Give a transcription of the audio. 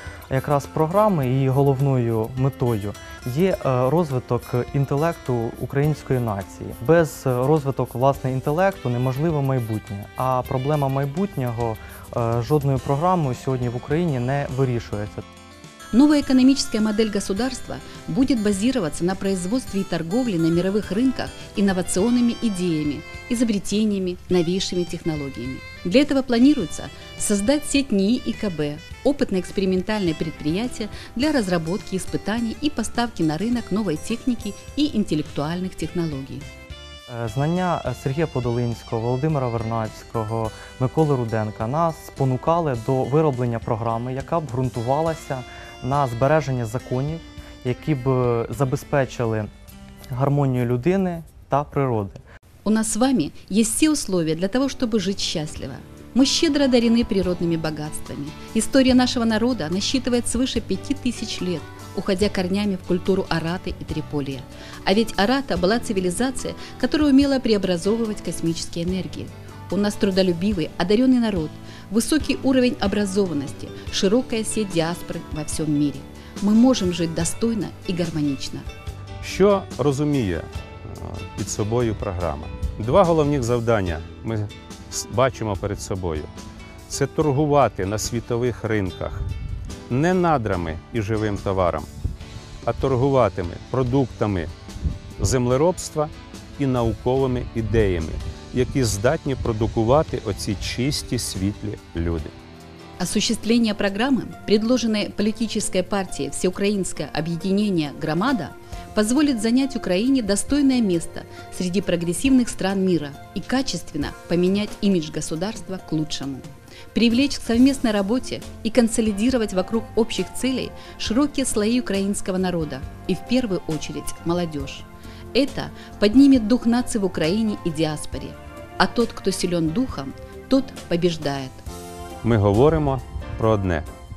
якраз програми і головною метою є е, розвиток інтелекту української нації. Без е, розвиток власне інтелекту неможливо майбутнє, а проблема майбутнього е, жодною програмою сьогодні в Україні не вирішується. Новая экономическая модель государства будет базироваться на производстве и торговле на мировых рынках инновационными идеями, изобретениями, новейшими технологиями. Для этого планируется создать сеть НИИ и КБ, опытно-экспериментальное предприятие для разработки, испытаний и поставки на рынок новой техники и интеллектуальных технологий. Е, знання е, Сергія Подолинського, Володимира Вернацького, Миколи Руденка нас спонукали до вироблення програми, яка б ґрунтувалася на збереження законів, які б забезпечили гармонію людини та природи. У нас з вами є всі условия для того, щоб жити счастливо. Ми щедро одарены природными богатствами. История нашего народа насчитывает свише пяти тисяч лет – уходя корнями в культуру Араты и Триполия. А ведь Арата была цивилизация, которая умела преобразовывать космические энергии. У нас трудолюбивый, одаренный народ, высокий уровень образованности, широкая сеть диаспоры во всем мире. Мы можем жить достойно и гармонично. Что розуміє под собой программа. Два главных завдання мы бачимо перед собой. Это торговать на світових рынках. не надрами і живим товаром, а торгуватиме продуктами землеробства і науковими ідеями, які здатні продукувати оці чисті світлі люди. Осуществление программы, предложенной политической партией Всеукраинское объединение «Громада», позволит занять Украине достойное место среди прогрессивных стран мира и качественно поменять имидж государства к лучшему. привлечь к совместной работе и консолидировать вокруг общих целей широкие слои украинского народа и в первую очередь молодежь. Это поднимет дух нации в Украине и диаспоре. А тот, кто силен духом, тот побеждает. Мы говоримо про одне: